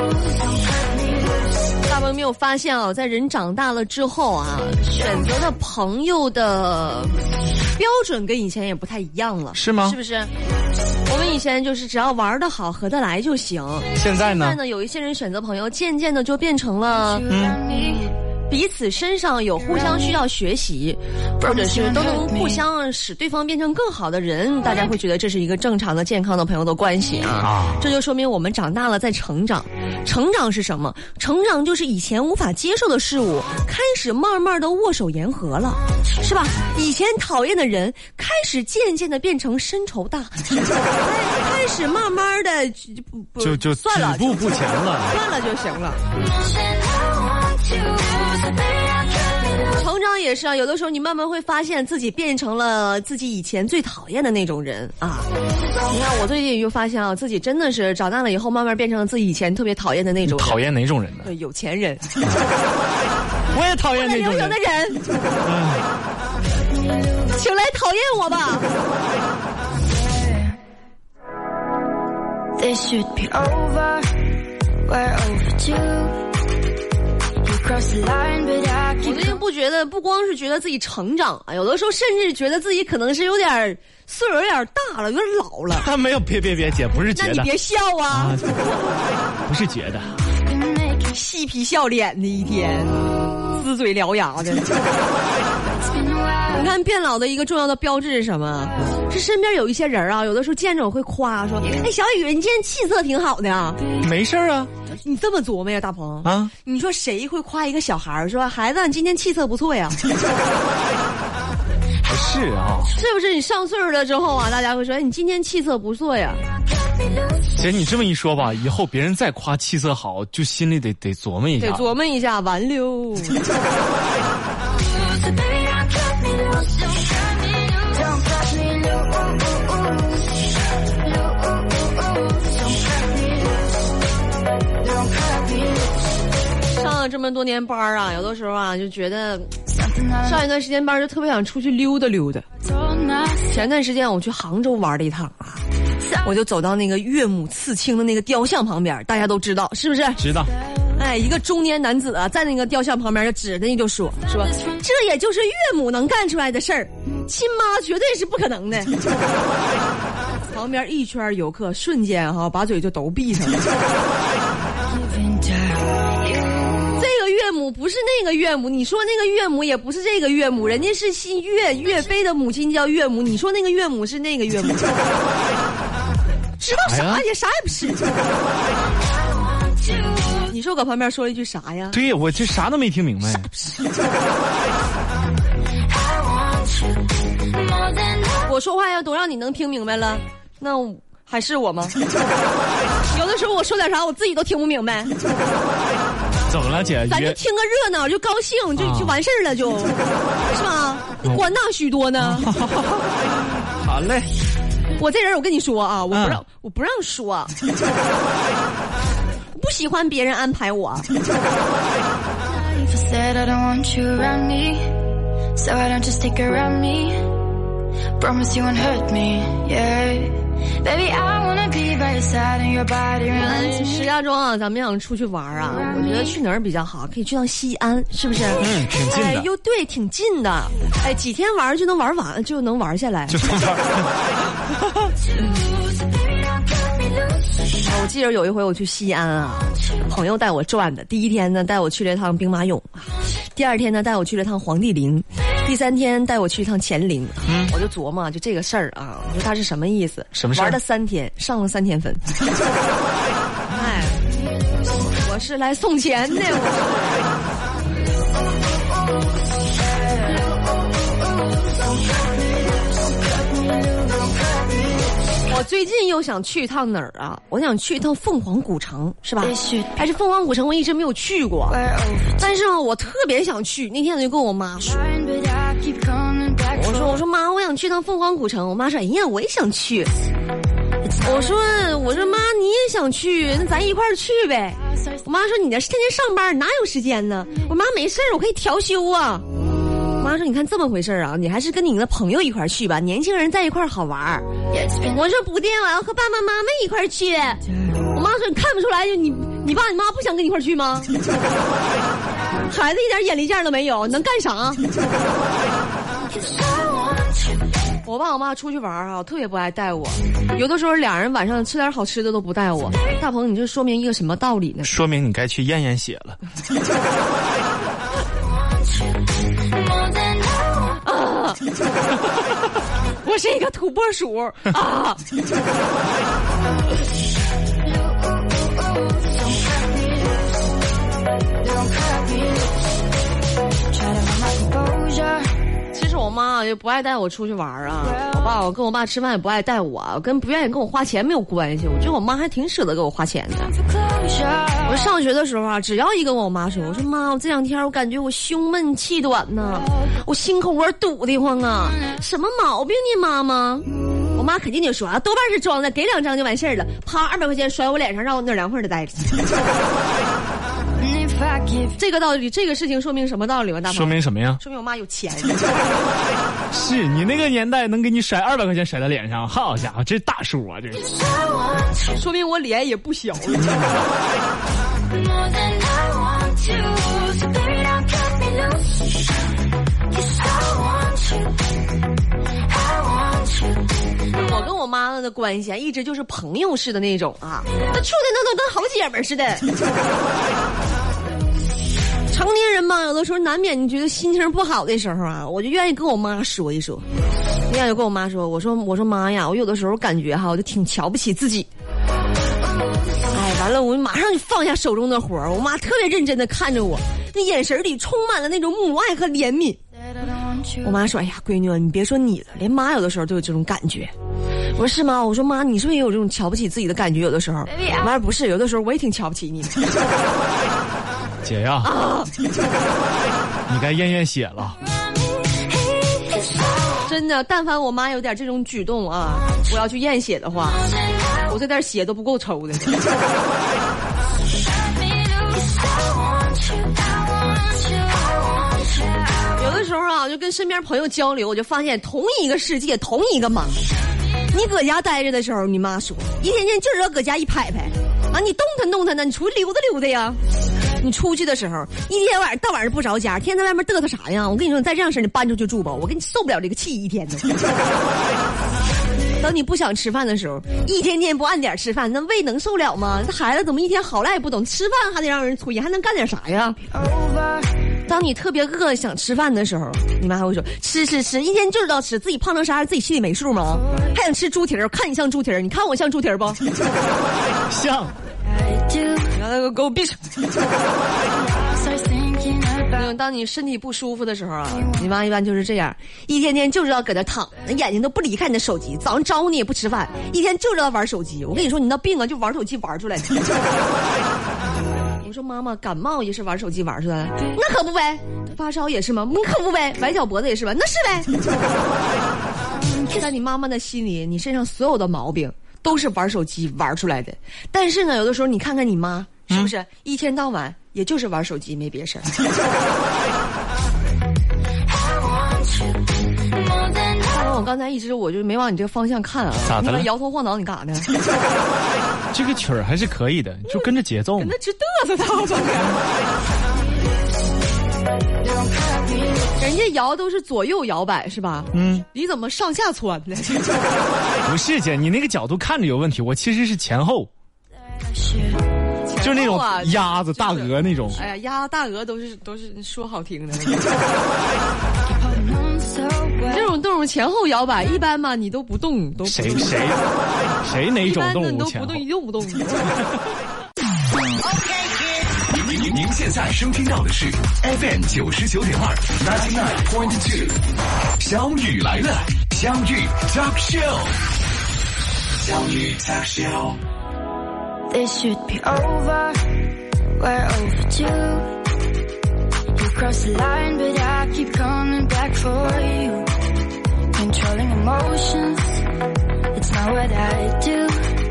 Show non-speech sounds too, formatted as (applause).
友没有发现啊，在人长大了之后啊，选择的朋友的标准跟以前也不太一样了，是吗是不是？我们以前就是只要玩的好、合得来就行。现在呢？现在呢，有一些人选择朋友，渐渐的就变成了 me. 彼此身上有互相需要学习，或者是都能互相使对方变成更好的人，大家会觉得这是一个正常的、健康的朋友的关系啊。啊这就说明我们长大了，在成长。成长是什么？成长就是以前无法接受的事物，开始慢慢的握手言和了，是吧？以前讨厌的人，开始渐渐的变成深仇大恨，开始慢慢的就就算了，步不前了。算了就行了。长也是啊，有的时候你慢慢会发现自己变成了自己以前最讨厌的那种人啊。你看我最近就发现啊，自己真的是长大了以后，慢慢变成了自己以前特别讨厌的那种人讨厌哪种人呢？对有钱 (laughs) 人、我也讨厌那种的。人，请来讨厌我吧。This should be over. We're overdue. 我最近不觉得，不光是觉得自己成长啊，有的时候甚至觉得自己可能是有点儿岁数有点大了，有点老了。(laughs) 他没有，别别别，姐不是觉得那你别笑啊，啊，不是觉得.嬉皮笑脸的一天，呲嘴獠牙的。(laughs) 你看变老的一个重要的标志是什么？是身边有一些人啊，有的时候见着我会夸说：“哎，小雨，你今天气色挺好的啊。没事儿啊”你这么琢磨呀，大鹏？啊！你说谁会夸一个小孩儿说：“孩子，你今天气色不错呀？(laughs) ”是啊，是不是？你上岁数了之后啊，大家会说：“哎，你今天气色不错呀。姐你这么一说吧，以后别人再夸气色好，就心里得得琢磨”一下得下。琢磨一下，完溜。(laughs) 了这么多年班儿啊，有的时候啊，就觉得上一段时间班儿就特别想出去溜达溜达。前段时间我去杭州玩了一趟啊，我就走到那个岳母刺青的那个雕像旁边，大家都知道是不是？知道，哎，一个中年男子啊，在那个雕像旁边就指着你就说说，这也就是岳母能干出来的事儿，亲妈绝对是不可能的。(laughs) 旁边一圈游客瞬间哈把嘴就都闭上了。不是那个岳母，你说那个岳母也不是这个岳母，人家是姓岳，岳飞的母亲叫岳母，你说那个岳母是那个岳母，(laughs) 知道啥呀？啥也不是。你说搁旁边说了一句啥呀？对呀，我这啥都没听明白。我说话要都让你能听明白了，那还是我吗？(laughs) 有的时候我说点啥我自己都听不明白，怎么了，姐？咱就听个热闹，就高兴，就啊就完事儿了，就，(laughs) 是吧？你管那许多呢？(laughs) 好嘞。我这人，我跟你说啊，我不让嗯，我不让说，我 (laughs) 不喜欢别人安排我。Baby，I wanna be by your side in your body。石家庄啊，咱们想出去玩啊。我觉得去哪儿比较好？可以去趟西安，是不是？嗯，挺近。哎呦，对，挺近的。哎，几天玩就能玩完，就能玩下来。(laughs) 我记得有一回我去西安啊，朋友带我转的。第一天呢，带我去了一趟兵马俑；第二天呢，带我去了趟黄帝陵。第三天带我去一趟乾陵。我就琢磨，就这个事儿啊，我说他是什么意思？什么事儿玩了三天，上了三天分。(laughs) 哎，我是来送钱的。我最近又想去一趟哪儿啊？我想去一趟凤凰古城，是吧？还是凤凰古城，我一直没有去过。但是呢，我特别想去。那天我就跟我妈说我说我说妈，我想去趟凤凰古城。我妈说，哎呀，我也想去。我说我说妈，你也想去，那咱一块儿去呗。我妈说你这天天上班哪有时间呢？我妈没事儿，我可以调休啊。我妈说你看这么回事儿啊，你还是跟你的朋友一块儿去吧，年轻人在一块儿好玩儿。我说不对，我要和爸爸妈妈一块儿去。我妈说你看不出来，就你你爸你妈不想跟你一块儿去吗？(laughs) 孩子一点眼力见儿都没有，能干啥. (laughs) 我爸我妈出去玩儿啊，特别不爱带我，有的时候俩人晚上吃点好吃的都不带我。大鹏，你这说明一个什么道理呢？说明你该去验验血了。(laughs) (laughs) 我是一个土拨鼠啊！实我妈就不爱带我出去玩儿啊，我爸我跟我爸吃饭也不爱带我，跟不愿意跟我花钱没有关系。我觉得我妈还挺舍得给我花钱的。我上学的时候啊，只要一跟我妈说，我说妈，我这两天我感觉我胸闷气短呐，我心口窝堵得慌啊，什么毛病呢，妈妈？我妈肯定就说啊，多半是装的，给两张就完事儿了，啪，二百块钱甩我脸上，让我那儿凉快的待着。这个道理，这个事情说明什么道理吗？大鹏说明什么呀？说明我妈有钱。(laughs) 是你那个年代能给你甩二百块钱甩在脸上，好家伙，这大数啊，这说明我脸也不小了。我跟我妈妈的关系啊，一直就是朋友似的那种啊，那处的那都跟好姐们儿似的。(laughs) 人嘛，有的时候难免你觉得心情不好的时候啊，我就愿意跟我妈说一说。那天就跟我妈说，我说我说妈呀，我有的时候感觉哈，我就挺瞧不起自己。哎，完了，我马上就放下手中的活儿。我妈特别认真的看着我，那眼神里充满了那种母爱和怜悯。我妈说：“哎呀，闺女，你别说你了，连妈有的时候都有这种感觉。”我说：“是吗？”我说：“妈，你是不是也有这种瞧不起自己的感觉？有的时候。”妈：“不是，有的时候我也挺瞧不起你 (laughs) 的。姐呀，你该验验血了。真的，但凡我妈有点这种举动啊，我要去验血的话，我这点血都不够抽的。有的时候啊，就跟身边朋友交流，我就发现同一个世界，同一个妈。你搁家待着的时候，你妈说一天天就知道搁家一拍拍，啊，你动弹动弹的，你出去溜达溜达呀。你出去的时候，一天晚上到晚上不着家，天天在外面嘚瑟啥呀？我跟你说，你再这样式儿，你搬出去住吧，我跟你受不了这个气一天的。(laughs) 等你不想吃饭的时候，一天天不按点吃饭，那胃能受了吗？这孩子怎么一天好赖也不懂，吃饭还得让人催，还能干点啥呀？当你特别饿想吃饭的时候，你妈还会说吃吃吃，一天就知道吃，自己胖成啥样自己心里没数吗？还想吃猪蹄儿，看你像猪蹄儿，你看我像猪蹄儿不？(laughs) 像让他给我闭嘴！Start thinking about 当你身体不舒服的时候啊，你妈一般就是这样，一天天就知道搁那躺，那眼睛都不离开你的手机，早上招呼你也不吃饭，一天就知道玩手机。我跟你说，你那病啊，就玩手机玩出来的。(laughs) 我说妈妈，感冒也是玩手机玩出来的，那可不呗。发烧也是吗？那可不呗。崴脚脖子也是吧？那是呗。(laughs) 在你妈妈的心里，你身上所有的毛病都是玩手机玩出来的。但是呢，有的时候你看看你妈，是不是、一天到晚也就是玩手机，没别事儿。(laughs) 我刚才一直我就没往你这个方向看啊，咋的了摇头晃脑，你干啥呢？(laughs) 这个曲儿还是可以的，就跟着节奏嘛。那直嘚瑟他吧。人家摇都是左右摇摆是吧？嗯，你怎么上下窜呢？(laughs) 不是姐，你那个角度看着有问题，我其实是前后.就是那种鸭子、大鹅那种。哎呀，鸭大鹅都是都是说好听的 (laughs). 这种动物前后摇摆，一般嘛你都不动，都谁谁谁哪种动般的你都物前后不动，？一动不动。(laughs) 您您您现在收听到的是 FM 九十九点二，ninety nine point two，小雨来了，相遇 Talk Show，相遇 Talk Show。This should be over. We're overdue. You crossed the line, but I keep coming back for you. Controlling emotions, it's not what I do.